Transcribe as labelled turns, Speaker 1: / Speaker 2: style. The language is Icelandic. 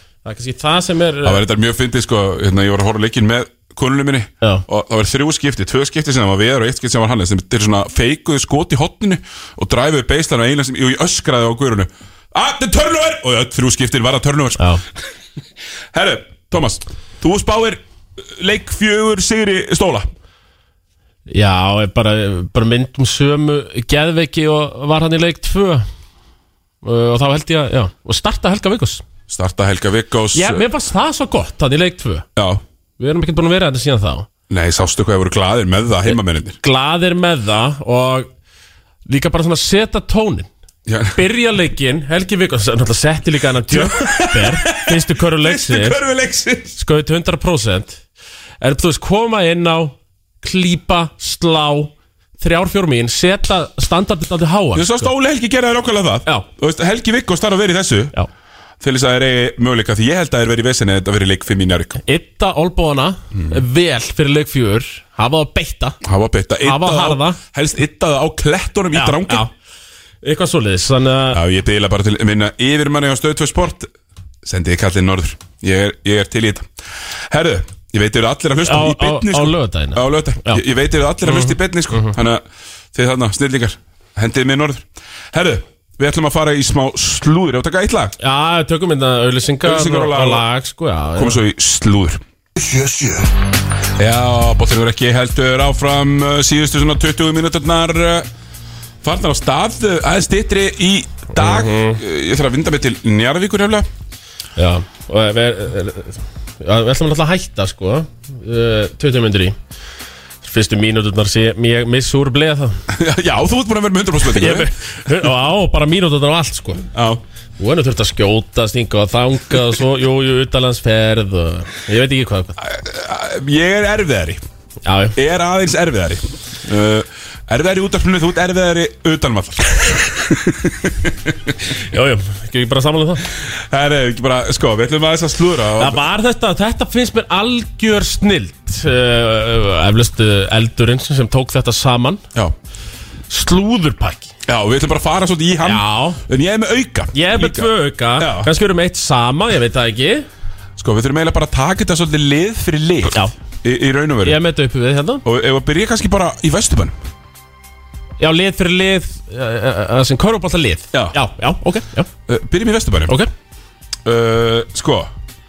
Speaker 1: það er kannski það sem er
Speaker 2: Það var þetta mjög fyndið sko, hérna, ég var að horfa á leikinn með konunum minni
Speaker 1: Já.
Speaker 2: og það var þrjú skipti, tvö skipti sem það var viðar og eitt skipti sem var Hannes sem til svona feikuðu skot í hotninu og dræfuðu beislan og eiginlega sem jú, ég öskraði á guðrunu að þetta er törnúver og öll þrjú skiptin var að törnúver sko.
Speaker 1: eh, Já,
Speaker 2: Herru, Thomas, þú spáir leik fjögur sigri stóla
Speaker 1: já er bara, bara myndum sömu geðveiki og var hann í leik 2 uh, og þá held ég að, já, og starta Helga Vikos
Speaker 2: starta Helga Vikkós
Speaker 1: Já, mér fannst það svo gott, hann í leik 2
Speaker 2: Já.
Speaker 1: Við erum ekkert búin að vera þetta síðan þá
Speaker 2: Nei, sástu hvað þið voru glaðir með það heimamennir
Speaker 1: glaðir með það og líka bara svona setja tónin
Speaker 2: Já,
Speaker 1: byrja leikinn, Helgi Vikons náttúrulega setti líka hennar djöpper fyrstu
Speaker 2: fyrstu
Speaker 1: körur leiksins,
Speaker 2: körfi leiksins
Speaker 1: skauðt 100% er þú veist koma inn á klípa, slá þrjár fjórum mín, setja standardið aldrei háa
Speaker 2: Þú sást Óli Helgi gera þér ákvæmlega það
Speaker 1: Já.
Speaker 2: Þú veist, Helgi Vikkós þarf að vera í þessu
Speaker 1: Já.
Speaker 2: til þess að það er möguleika því ég held að það er verið í vesinni þetta verið leik 5 í njárvík
Speaker 1: Ytta olbóðana vel fyrir leik fjör hafa það að beita
Speaker 2: hafa betta
Speaker 1: Hafa
Speaker 2: yddað á-
Speaker 1: harða.
Speaker 2: helst yttaða á klettunum í
Speaker 1: Já,
Speaker 2: drangi já.
Speaker 1: já. eitthvað svoleiðis þannig að
Speaker 2: ég deila bara til minna yfirmanni á stöðtvö sport sendiði kallinn norður ég er, ég er til í þetta herðu ég veit eru allir að hlusta
Speaker 1: Á-
Speaker 2: í bytni
Speaker 1: á-
Speaker 2: sko.
Speaker 1: á laugardaginn?
Speaker 2: á lögða
Speaker 1: Já. Mhm.
Speaker 2: ég, ég veit eru allir að hlusta í bytni sko. þannig að þið þarna snillingar hendiði mig norður herðu við ætlum að fara í smá slúður og taka eitt lag
Speaker 1: já, tökum mynda auðlýsingar
Speaker 2: Auglýsingar og lag.
Speaker 1: lag sko, já,
Speaker 2: komum svo í slúður
Speaker 3: 77
Speaker 2: Já, Bóttirgur ekki heldur áfram uh, síðustu svona 20 mínúturnar uh, farnar á stað uh, aðeins dittri í dag uh, Ég þarf að vinda mig til Njarðvíkur hefla
Speaker 1: Já, og við, við, við ætlum alltaf að hætta sko uh, 20 myndir í Fyrstu mínúturnar sé ég missa úr bleið það
Speaker 2: Já, þú ert búin að vera með 100%
Speaker 1: Ég
Speaker 2: ekki?
Speaker 1: Og á, bara mínúturnar á allt sko
Speaker 2: Já,
Speaker 1: Og henni þurft að skjóta, stinga og þanga og svo, jú, jú, utalandsferð og ég veit ekki hvað, hvað.
Speaker 2: ég Uh, er erfiðari
Speaker 1: Já, já,
Speaker 2: Er aðeins erfiðari uh, Erfiðari útarpinu, þú ert erfiðari utan vallar
Speaker 1: Jújú, ekki ekki bara samanlega það
Speaker 2: Það er ekki bara, sko, við ætlum aðeins að slúra
Speaker 1: Það var þetta, þetta finnst mér algjör snilt uh, Eflust uh, eldurinn sem tók þetta saman
Speaker 2: Já,
Speaker 1: Slúðurpakki
Speaker 2: já, við ætlum bara að fara svolítið í hann
Speaker 1: Já,
Speaker 2: En ég er með auka
Speaker 1: ég er með
Speaker 2: líka.
Speaker 1: tvö auka
Speaker 2: Já.
Speaker 1: Kannski erum eitt sama, ég veit það ekki
Speaker 2: Sko, við þurfum eiginlega bara að taka þetta svolítið lið fyrir lið
Speaker 1: Já.
Speaker 2: Í, í raun og veru
Speaker 1: Ég er með þetta uppi við hérna
Speaker 2: Og ef að byrja kannski bara í vestubann
Speaker 1: Já, lið fyrir lið, uh, uh, uh, sem korfbólta lið
Speaker 2: Já.
Speaker 1: já, já, ok, já,
Speaker 2: uh, Byrjum í vesturbænum
Speaker 1: ok
Speaker 2: uh, Sko